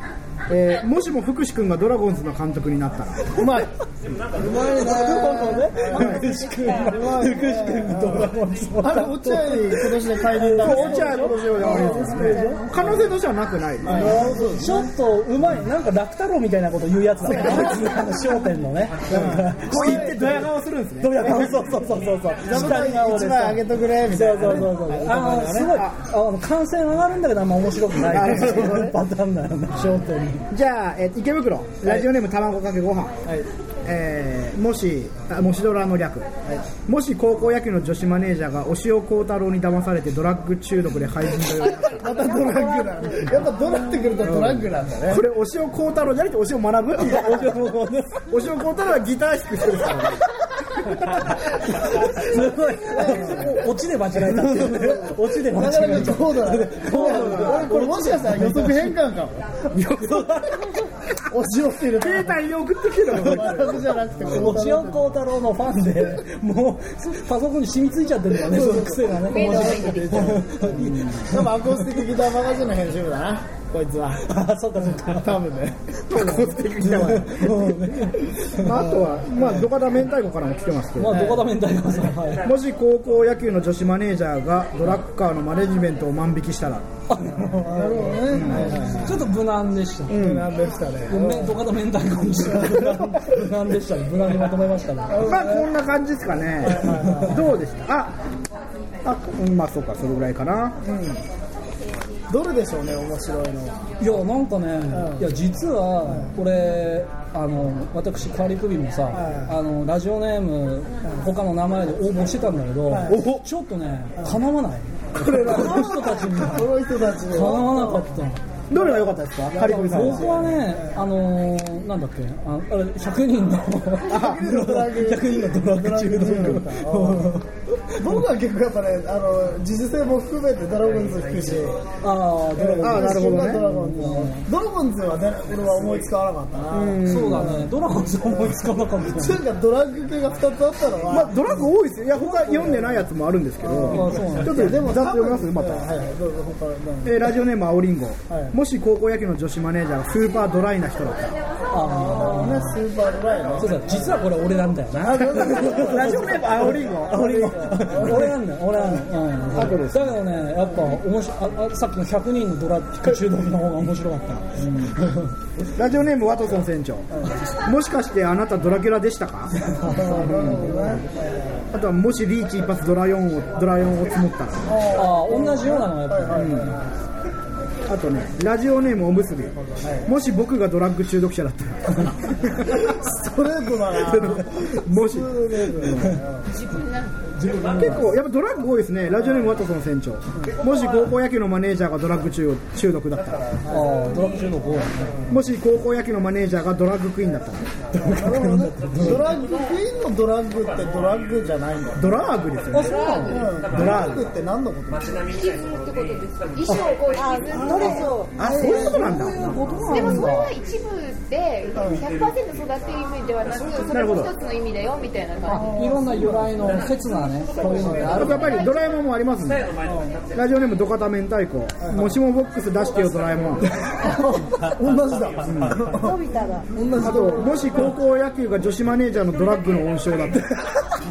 えーもしも福士君がドラゴンズの監督になったらうまいうあれ落合今年で解任だ落合今年はですね可能性としてはなくない、ちょっとうまいなんか楽太郎みたいなこと言うやつだねあの商店のねなんかこう言ってドヤ顔するんですねどうやったそうそうそうそうそう下に顔で一枚あげとくれみたそういそなうそうそうあのすごいあの感染上がるんだけどあんま面白くないっていうパターンだよね商店にじゃあ、えー池袋ラジオネーム卵かけご飯、えーもしあもしドラの略、もし高校野球の女子マネージャーが押尾幸太郎に騙されてドラッグ中毒で廃人だよ またドラッグだやっぱドラってくるとドラッグなんだねこれ押尾幸太郎じゃなくて押尾 学ぶ押尾幸太郎はギター弾く人ですからねすごい落ちで間違えたっていう落ちで間なか違なえかた高度だね俺これもしかしたら予測変換かも押し寄せるデータに送ってきて るのドラッグじゃなくてこ落尾幸太郎のファンでもうパソコンに染みついちゃってるんだよねその癖がね面白いう多分アコースティックギターマガジンの編集部だなこいつはあそうかそうか多分ねもうねまあ、あとは、まあ、ドカダ明太子からも来てますけどまあどこだめんだよさんはいもし高校野球の女子マネージャーがドラッカーのマネジメントを万引きしたらちょっと無難でした。無難でしたねごめん、どかと明太子にして無難でしたね。無難にまとめましたね。まあこんな感じですかね。どうでした？あ、あ、うんまあそうかそれぐらいかな。どれでしょうね面白いのいや、なんかね、いや、実は、これ、あの、私、カリクビもさ、あの、ラジオネーム、他の名前で応募してたんだけど、ちょっとね、叶わない。この人たちにこの人たち叶のわなかったの。どれが良かったですか？カリコミさん僕はね、あのー、なんだっけ、ああれ、100人の、100人のドラッグ中毒。僕は結構やっぱねあの自主性も含めてドラゴンズ吹くし ああ、ドラゴンなるほどねドラゴンズドラゴンズはね俺は思いつかわなかったなそうだね、ドラゴンズ思いつかなかった。なんかドラッグ系が2つあったのは、まあドラッグ多いですよ。いや他読んでないやつもあるんですけど。そうなんだちょっとでもざっと読みますまた。はいはいどうぞ他のえーラジオネーム青リンゴ、はいもし高校野球の女子マネージャーがスーパードライな人だったらあねスーパードライあ、のそうだ、実はこれ俺なんだよな。ラジオネーム青リンゴ俺なんだよ、俺なんだよ。うん、だけどね、やっぱ面白ああ、さっきの100人のドラッグ中毒の方が面白かった。ラジオネームワトソン船長もしかしてあなたドラキュラでしたかあとはもしリーチ一発ドラ4をドラ4を積もったらああ、同じようなのがやっぱり、あとね、ラジオネームおむすび、もし僕がドラッグ中毒者だったら、ストレートだなもし、じ自分なん結構、やっぱドラッグ多いですね、ラジオネームワトソン船長、もし高校野球のマネージャーがドラッグ中中毒だったら、ああ、ドラッグ中毒多いね。もし高校野球のマネージャーがドラッグクイーンだったら、ドラッグクイーンのドラッグってドラッグじゃないんだドラーグですよね、ドラッグって何のこと引きずるってことです衣装をこう引きずるどれぞあ、そういうことなんだ、でもそれは一部で100%育ってる意味ではなくそれも一つの意味だよみたいな感いろんな由来の説がね、そういうのがああると。やっぱりドラえもんもありますね、ラジオネームドカタ明太子、もしもボックス出してよ、ドラえもん。同じだのび太があともし高校野球が女子マネージャーのドラッグの温床だった